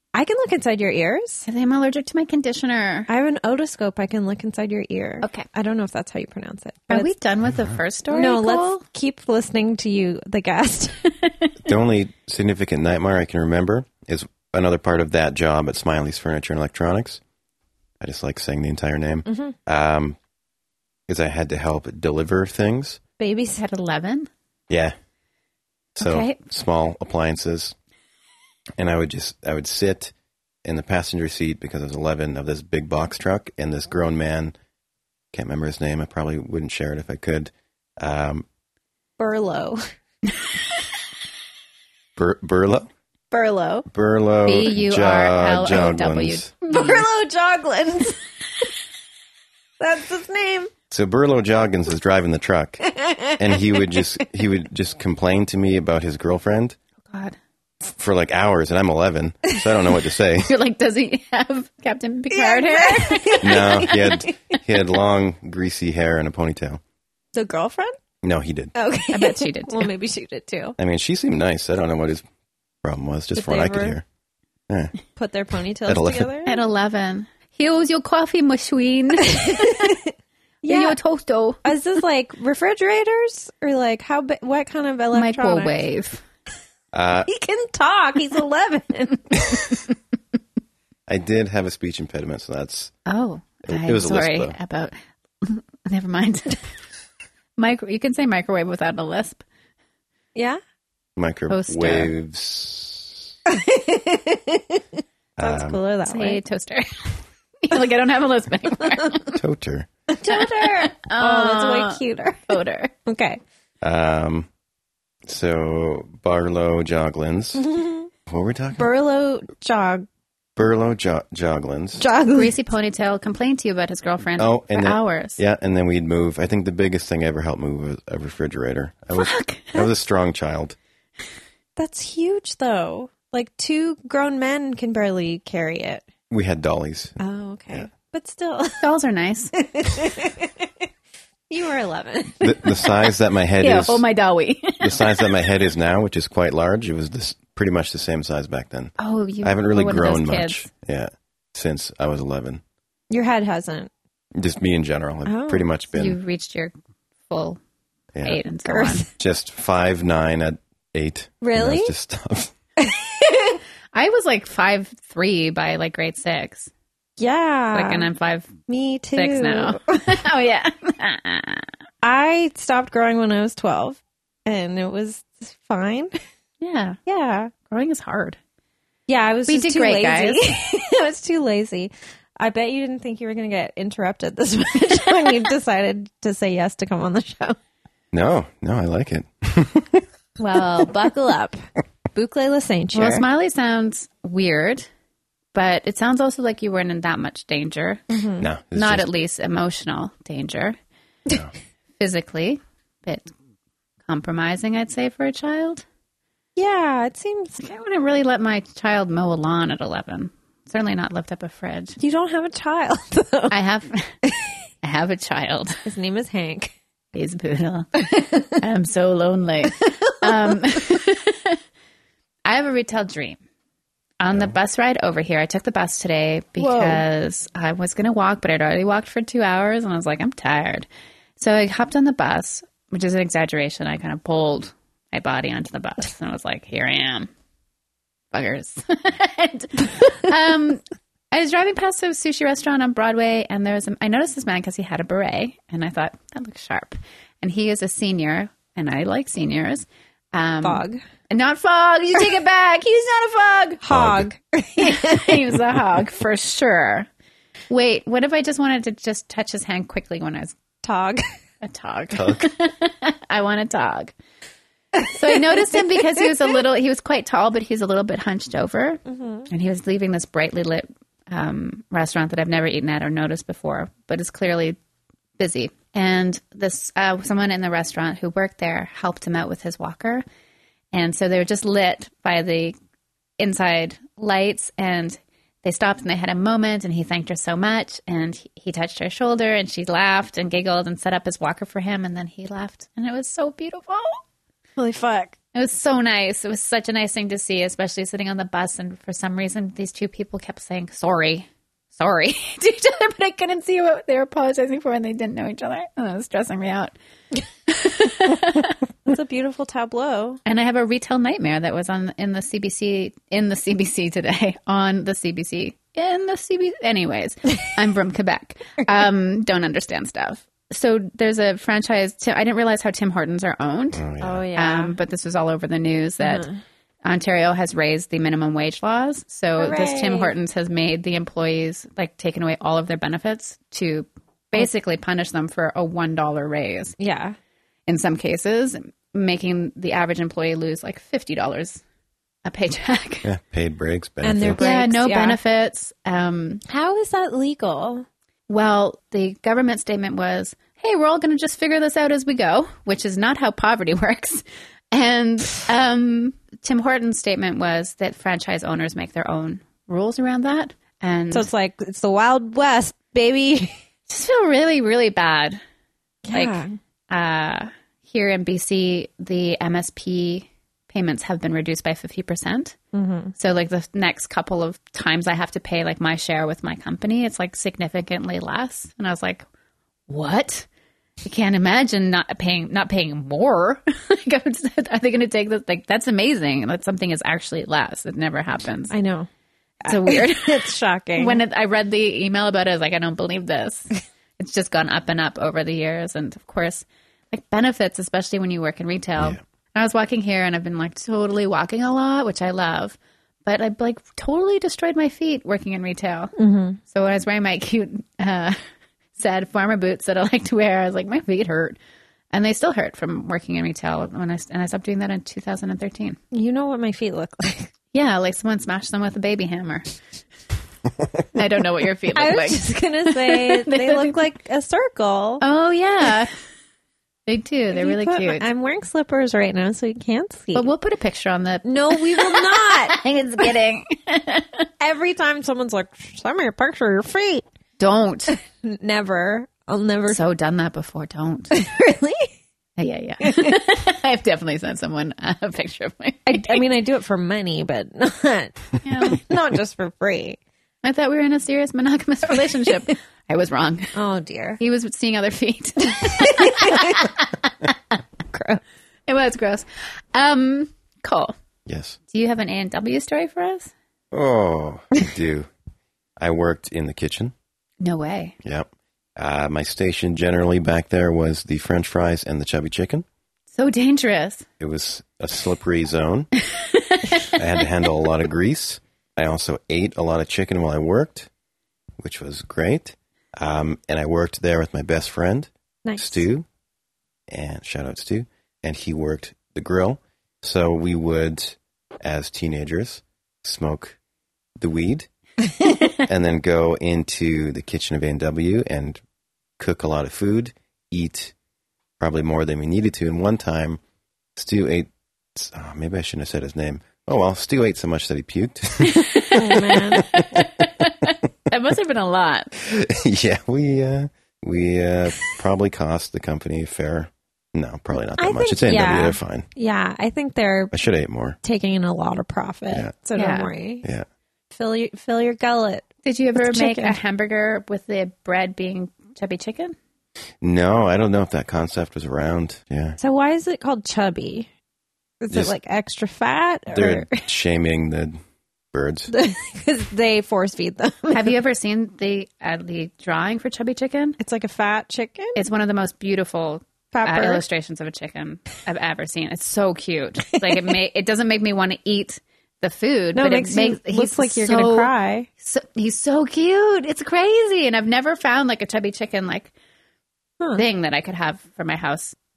I can look inside your ears. I'm allergic to my conditioner. I have an otoscope. I can look inside your ear. Okay. I don't know if that's how you pronounce it. but Are we done with the first story? No, Cole? let's keep listening to you, the guest. The only significant nightmare I can remember is another part of that job at Smiley's Furniture and Electronics. I just like saying the entire name. Because I had to help deliver things. Babies. It's at 11. Yeah. So Okay. small appliances. And I would just, I would sit in the passenger seat because I was 11 of this big box truck and this grown man, can't remember his name. I probably wouldn't share it if I could. Um, Burlow. Bur- Burlo? Burlow. Burlo. B-U-R-L-O-W. Jogwins. Oh, Hmm. Burlow Joglins. That's his name. So Burlo Joggins is driving the truck, and he would just he would just complain to me about his girlfriend God. f- for like hours, and I'm 11, so I don't know what to say. You're like, does he have Captain Picard hair? No, he had he had long, greasy hair and a ponytail. The girlfriend? No, he did. Okay. I bet she did, well, maybe she did too. I mean, she seemed nice. I don't know what his problem was, just But from what they I could were- hear. Put their At ponytails eleven. together. At 11. Here's your coffee machine. yeah. Your toaster. Is this like refrigerators or like how? Bi- what kind of electronics? Microwave. Uh, He can talk. He's eleven. I did have a speech impediment, so that's Oh, It- it I'm was a lisp, sorry though. about. Never mind. Micro, you can say microwave without a lisp. yeah. uh, microwaves. Sounds Um, cooler that Say way. toaster. You're like I don't have a lisp anymore. Toter. Toter. oh, that's way cuter. Toaster. Okay. Um, so Barlow Joglins. what were we talking? about? Burlow jog Burlo jo- Joglins. joglins. Greasy ponytail complained to you about his girlfriend Oh, and for then- hours. yeah, and then we'd move. I think the biggest thing I ever helped move was a refrigerator. I was I was a strong child. That's huge though. Like two grown men can barely carry it. We had dollies. Oh, okay. But still, Dolls are nice. you were 11. The, the size that my head yeah, is oh my dolly. the size that my head is now, which is quite large. It was this pretty much the same size back then. oh, you. I haven't really were one of those grown kids. much. Yeah, since I was 11. Your head hasn't. Just me in general. I've Oh. pretty much You been reached your full yeah, eight and so on. Girth. just five nine at eight. And that's Really? just tough. I was like five three by like grade six. Yeah. Like, and Ah, I'm five me too. six now. oh yeah. I stopped growing when I was 12 and it was fine. yeah. Yeah. Growing is hard. Yeah, I was We just did too great, lazy. I was too lazy. I bet you didn't think you were going to get interrupted this much when you decided to say yes to come on the show. No, no, I like it. Well, buckle up. Boucle La Saint Well, Smiley sounds weird, but it sounds also like you weren't in that much danger. Hmm. No, it's Not just- at least emotional danger. Physically, bit compromising, I'd say, for a child. Yeah, it seems I wouldn't really let my child mow a lawn at 11. Certainly not lift up a fridge. you don't have a child. I have, I have a child. His name is Hank. He's a poodle. I'm so lonely. Um, I have a retail dream. On the bus ride over here, I took the bus today because I was going to walk, but I'd already walked for two hours and I was like, I'm tired. So I hopped on the bus, which is an exaggeration. I kind of pulled my body onto the bus and I was like, here I am. Buggers. and, um, I was driving past a sushi restaurant on Broadway, and there was a, I noticed this man because he had a beret, and I thought that looks sharp. And he is a senior, and I like seniors. Um, Fog. not fog. You take it back. He's not a fog. Hog. he was a hog for sure. Wait, what if I just wanted to just touch his hand quickly when I was Tog. a tog. I want a tog. So I noticed him because he was a little, he was quite tall, but he was a little bit hunched over. And he was leaving this brightly lit um, restaurant that I've never eaten at or noticed before, but is clearly busy. And this, uh, someone in the restaurant who worked there helped him out with his walker. And so they were just lit by the inside lights and they stopped and they had a moment and he thanked her so much and he, he touched her shoulder and she laughed and giggled and set up his walker for him and then he left and it was so beautiful. Holy fuck. It was so nice. It was such a nice thing to see, especially sitting on the bus and for some reason these two people kept saying sorry. Sorry to each other, but I couldn't see what they were apologizing for and they didn't know each other. And it was stressing me out. It's a beautiful tableau. And I have a retail nightmare that was on in the CBC in the CBC today on the CBC in the CBC. Anyways, I'm from Quebec. Um, don't understand stuff. So there's a franchise. Ti- I didn't realize how Tim Hortons are owned. Oh yeah. Um, but this was all over the news that Ontario has raised the minimum wage laws. So this Tim Hooray. Hortons has made the employees like taken away all of their benefits to basically punish them for a one dollar raise yeah. in some cases, making the average employee lose like fifty dollars a paycheck. Yeah, paid breaks, And they're benefits. yeah, Breaks, no yeah. benefits. Um, How is that legal? well, the government statement was, "Hey, we're all going to just figure this out as we go," which is not how poverty works. And um, Tim Horton's statement was that franchise owners make their own rules around that, and So it's like it's the Wild West, baby. just feel really, really bad. Yeah. uh, here in BC, the MSP payments have been reduced by 50%. Mm-hmm. So, like the next couple of times I have to pay like my share with my company, it's like significantly less. And I was like, what? I can't imagine not paying not paying more. like, I'm just, are they going to take this? Like, that's amazing. That something is actually less. It never happens. I know. It's so weird. It's shocking. when it, I read the email about it, I was like, I don't believe this. it's just gone up and up over the years, and of course, like benefits, especially when you work in retail. I was walking here, and I've been like totally walking a lot, which I love. But I like totally destroyed my feet working in retail. Mm-hmm. So when I was wearing my cute, uh, sad farmer boots that I like to wear, I was like, my feet hurt, and they still hurt from working in retail. When I and I stopped doing that in 2013. you know what my feet look like. Yeah, like someone smashed them with a baby hammer. I don't know what your feet I look was like. just gonna say they look like a circle. Oh yeah, they do. They're You really put cute. my- I'm wearing slippers right now, so you can't see. but we'll put a picture on the. no, we will not. I'm just kidding. Every time someone's like, "Show me a picture of your feet," Don't. N- never. I'll never. So done that before. Don't. really? Yeah, yeah. I've definitely sent someone a picture of my. I, I mean, I do it for money, but not Yeah. not just for free. I thought we were in a serious monogamous relationship. I was wrong. Oh dear. He was seeing other feet. Gross. It was gross. Um, Cole, Yes. do you have an A and W story for us? Oh, I do. I worked in the kitchen. No way. Yep. Uh, my station generally back there was the French fries and the chubby chicken. So dangerous. It was a slippery zone. I had to handle a lot of grease. I also ate a lot of chicken while I worked, which was great. Um, and I worked there with my best friend, Nice. Stu, and shout out Stu, and he worked the grill. So we would, as teenagers, smoke the weed and then go into the kitchen of A&W and cook a lot of food, eat probably more than we needed to. And one time Stu ate. Oh, maybe I shouldn't have said his name. Oh well, Stu ate so much that he puked. Oh, man. That must have been a lot. yeah, we uh, we uh, probably cost the company a fair. No, probably not that I much. think- it's A&W. yeah. They're fine. yeah, I think they're I should have ate more. taking in a lot of profit. Yeah. So Yeah. don't worry. Yeah. Fill your fill your gullet. Did you ever With make a chicken. hamburger with the bread being chubby chicken? No, I don't know if that concept was around. Yeah. So why is it called chubby? Is Just- it like extra fat They're or shaming the birds. because they force feed them? Have you ever seen the uh, the drawing for chubby chicken? It's like a fat chicken. It's one of the most beautiful uh, Pepper. illustrations of a chicken I've ever seen. It's so cute. Like it may, it doesn't make me want to eat the food, no, but it makes, it makes you he's looks like you're so- gonna cry. so- he's so cute. It's crazy, and I've never found like a chubby chicken like Huh. thing that I could have for my house,